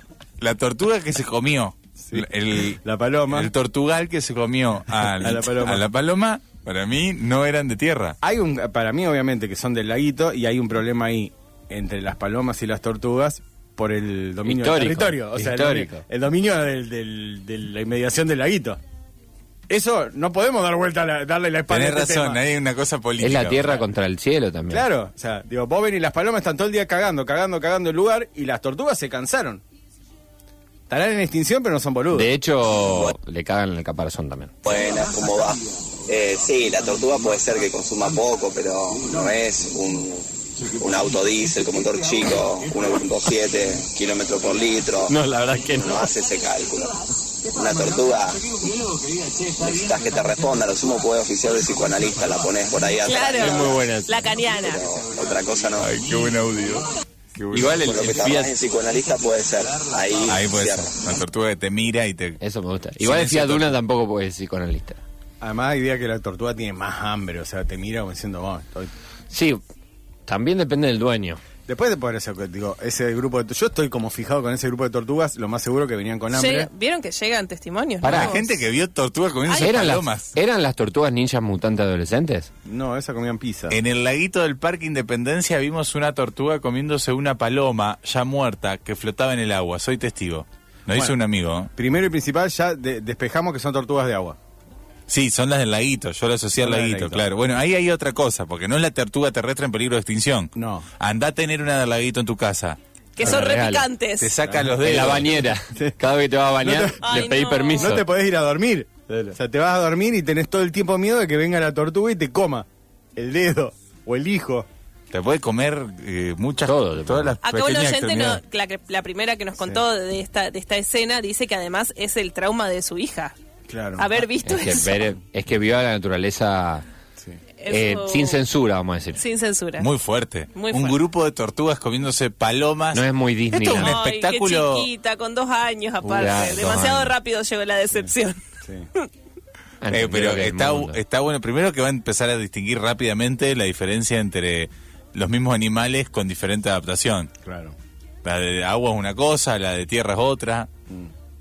la tortuga que se comió. El, La paloma. El tortugal que se comió al- A la paloma. a la paloma, para mí, no eran de tierra. Hay un, para mí, obviamente, que son del laguito y hay un problema ahí entre las palomas y las tortugas por el dominio del Histórico. territorio. O sea, el Histórico. domi- el dominio, del- del- de la inmediación del laguito. Eso no podemos dar vuelta, a la- darle la espalda. a Tenés este razón, tema. hay una cosa política. Es la tierra contra el cielo también. Claro, o sea, digo, vos venís, las palomas están todo el día cagando, cagando, cagando el lugar y las tortugas se cansaron. Estarán en extinción, pero no son boludos. De hecho, le cagan en el caparazón también. Buenas, ¿cómo va? Eh, sí, la tortuga puede ser que consuma poco, pero no es un, un auto diésel como un motor chico, 1.7 kilómetros por litro. No, la verdad es que No hace ese cálculo. Una tortuga, necesitas que te responda, lo sumo puede oficiar de psicoanalista, la pones por ahí atrás. Claro. Es muy buena. La caniana. pero Otra cosa no. Ay, qué buen audio. Qué buen- Igual el, Por lo que el tardás Fiat. en psicoanalista puede ser. Ahí, Ahí puede cierra. ser. La tortuga que te mira y te. Eso me gusta. Igual el Silencio Fiat Duna tampoco puede ser psicoanalista. Además, hay idea que la tortuga tiene más hambre, o sea, te mira como diciendo, "Oh, estoy-". Sí, también depende del dueño. Después de poder eso, digo, ese grupo de. Yo estoy como fijado con ese grupo de tortugas, lo más seguro que venían con hambre. Llega- ¿Vieron que llegan testimonios? Pará, Para nuevos? gente que vio tortugas comiendo ¿Eran palomas. las, ¿Eran las tortugas ninjas mutantes adolescentes? No, esa comían pizza. En el laguito del Parque Independencia vimos una tortuga comiéndose una paloma ya muerta que flotaba en el agua. Soy testigo. Lo hizo Bueno. un amigo. ¿eh? Primero y principal, ya de- despejamos que son tortugas de agua. Sí, son las del laguito. Yo lo asocié al Son las del laguito, laguito. claro. Bueno, ahí hay otra cosa, porque no es la tortuga terrestre en peligro de extinción. No. Andá a tener una del laguito en tu casa. Que son Real. Te repicantes. sacan los De dedos. la bañera. Cada vez que te vas a bañar, Ay, le pedí no. permiso. No te podés ir a dormir. O sea, te vas a dormir y tenés todo el tiempo miedo de que venga la tortuga y te coma el dedo o el hijo. Te puede comer eh, muchas Todo, te todas puede. las Acá Ah, un pequeñas oyente, no- extremidades. la, que- la primera que nos contó de, esta, de esta escena, dice que además es el trauma de su hija. Claro. Haber visto es, que eso. ver- es que vio a la naturaleza Sí. eh, Eso- sin censura, vamos a decir. Sin censura. Muy fuerte. Muy Un fuerte. grupo de tortugas comiéndose palomas. No es muy Disney. Esto es un ¿no? Ay, qué espectáculo. eh, chiquita, con dos años aparte. Uy, ah, dos Demasiado años. rápido llegó la decepción. sí. Ah, no, Eh, pero creo que el está, mundo. está bueno. Primero que va a empezar a distinguir rápidamente la diferencia entre los mismos animales con diferente adaptación. Claro. La de agua es una cosa, la de tierra es otra. Mm.